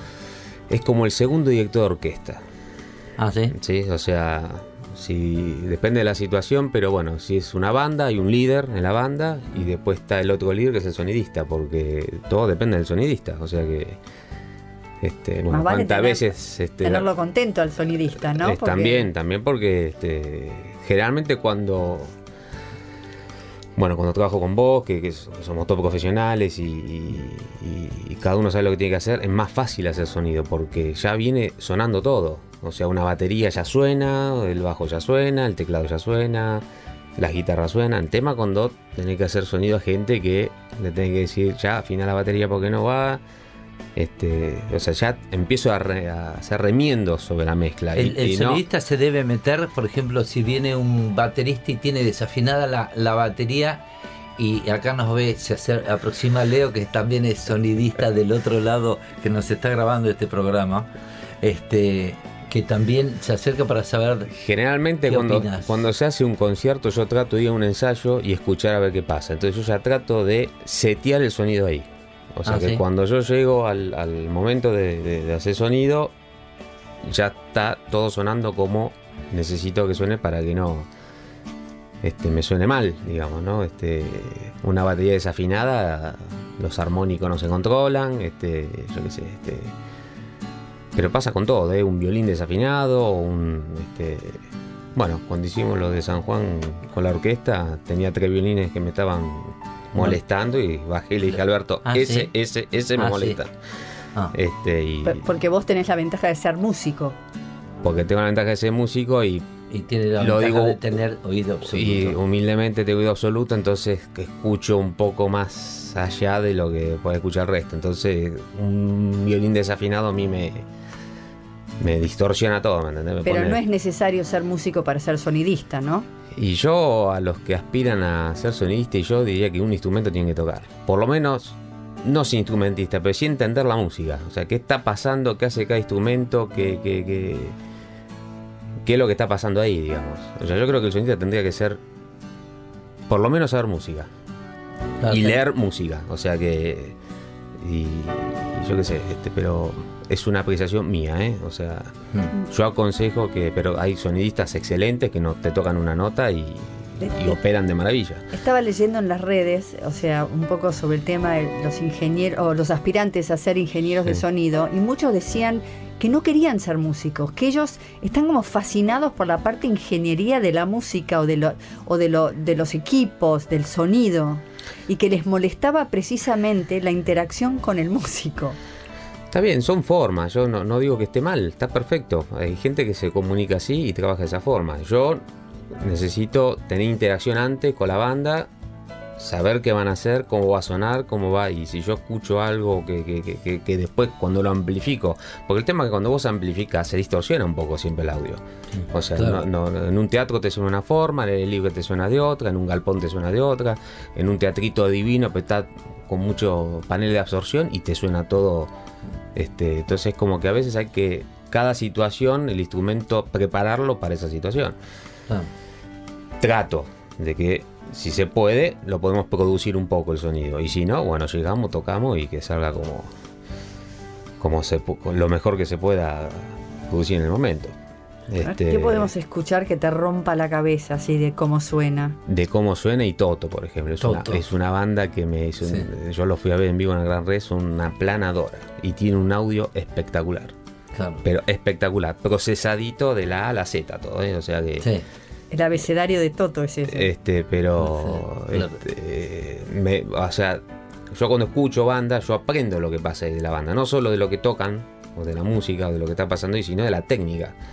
Es como el segundo director de orquesta. Ah, sí. Sí, o sea, si depende de la situación, pero bueno, si es una banda, hay un líder en la banda y después está el otro líder que es el sonidista, porque todo depende del sonidista. O sea que, este, bueno, Más vale cuántas tener- veces. Este, Tenerlo contento al sonidista, ¿no? es Porque- También, también porque este, generalmente cuando. Bueno, cuando trabajo con vos, que, que somos todos profesionales y, y- y- y cada uno sabe lo que tiene que hacer, es más fácil hacer sonido porque ya viene sonando todo. O sea, una batería ya suena, el bajo ya suena, el teclado ya suena, las guitarras suenan. El tema cuando tenés que hacer sonido a gente que le tenés que decir, ya afina la batería porque no va. Este, o sea, ya empiezo a, re- a hacer remiendos sobre la mezcla. y- El, y no- se debe meter, por ejemplo, si viene un baterista y tiene desafinada la, la batería y acá nos ve, se acer- aproxima Leo, que también es sonidista del otro lado que nos está grabando este programa, este que también se acerca para saber Generalmente ¿Qué cuando, opinas? cuando se hace un concierto yo trato de ir a un ensayo y escuchar a ver qué pasa. Entonces yo ya trato de setear el sonido ahí. O sea Ah, que ¿sí? cuando yo llego al, al momento de, de- de hacer sonido, ya está todo sonando como necesito que suene para que no este, me suene mal, digamos, ¿no? Este, una batería desafinada, los armónicos no se controlan, este, yo qué sé, este, pero pasa con todo, ¿eh? un violín desafinado, un este, bueno, cuando hicimos lo de San Juan con la orquesta, tenía tres violines que me estaban molestando y bajé y le dije a Alberto, Ah, ese, ¿sí? ese, ese me Ah, sí. molesta. Ah, Este, y Porque vos tenés la ventaja de ser músico. porque tengo la ventaja de ser músico y, y tiene la Lo ventaja digo- de tener oído absoluto. y humildemente tengo oído absoluto, entonces que escucho un poco más allá de lo que puede escuchar el resto. Entonces, un violín desafinado a mí me, me distorsiona todo, ¿me entendés? Me Pero pone- no es necesario ser músico para ser sonidista, ¿no? Y yo a los que aspiran a ser sonidista y yo diría que un instrumento tienen que tocar. Por lo menos, no ser instrumentista, pero sí entender la música. O sea, qué está pasando, qué hace cada instrumento, qué, qué, qué, qué es lo que está pasando ahí, digamos. O sea, yo creo que el sonidista tendría que ser, por lo menos saber música. Claro, y leer música. O sea que... Y, y yo qué sé, este, pero es una apreciación mía, ¿eh? O sea... Mm. Yo aconsejo que, pero hay sonidistas excelentes que no te tocan una nota y, y operan de maravilla. Estaba leyendo en las redes, o sea, un poco sobre el tema de los ingenieros o los aspirantes a ser ingenieros de sonido y muchos decían que no querían ser músicos, que ellos están como fascinados por la parte ingeniería de la música o de lo, o de lo, de los equipos, del sonido y que les molestaba precisamente la interacción con el músico. Está bien, son formas, yo no, no digo que esté mal, está perfecto. Hay gente que se comunica así y trabaja de esa forma. Yo necesito tener interacción antes con la banda, saber qué van a hacer, cómo va a sonar, cómo va. Y si yo escucho algo que, que- que- después cuando lo amplifico, porque el tema es que cuando vos amplificas se distorsiona un poco siempre el audio. O sea, Claro. no- no- en un teatro te suena una forma, en el libro te suena de otra, en un galpón te suena de otra, en un teatrito divino pues está con mucho panel de absorción y te suena todo. Este, entonces como que a veces hay que cada situación, el instrumento, prepararlo para esa situación. Ah, Trato de que si se puede, lo podemos producir un poco el sonido. Y si no, bueno, llegamos, tocamos y que salga como, como se, lo mejor que se pueda producir en el momento. Este, ¿Qué podemos escuchar que te rompa la cabeza así de cómo suena? de cómo suena y Toto, por ejemplo. Es, Una, Toto. es una banda que me hizo. Sí. Yo lo fui a ver en vivo en el Gran Red, son una planadora. Y tiene un audio espectacular. claro. Pero espectacular. Procesadito de la A a la Z todo, ¿eh? O sea que. Sí, El abecedario de Toto es ese. Este, pero. Claro. este, me- o sea, yo cuando escucho banda, yo aprendo lo que pasa de la banda. No solo de lo que tocan, o de la música, o de lo que está pasando ahí, sino de la técnica.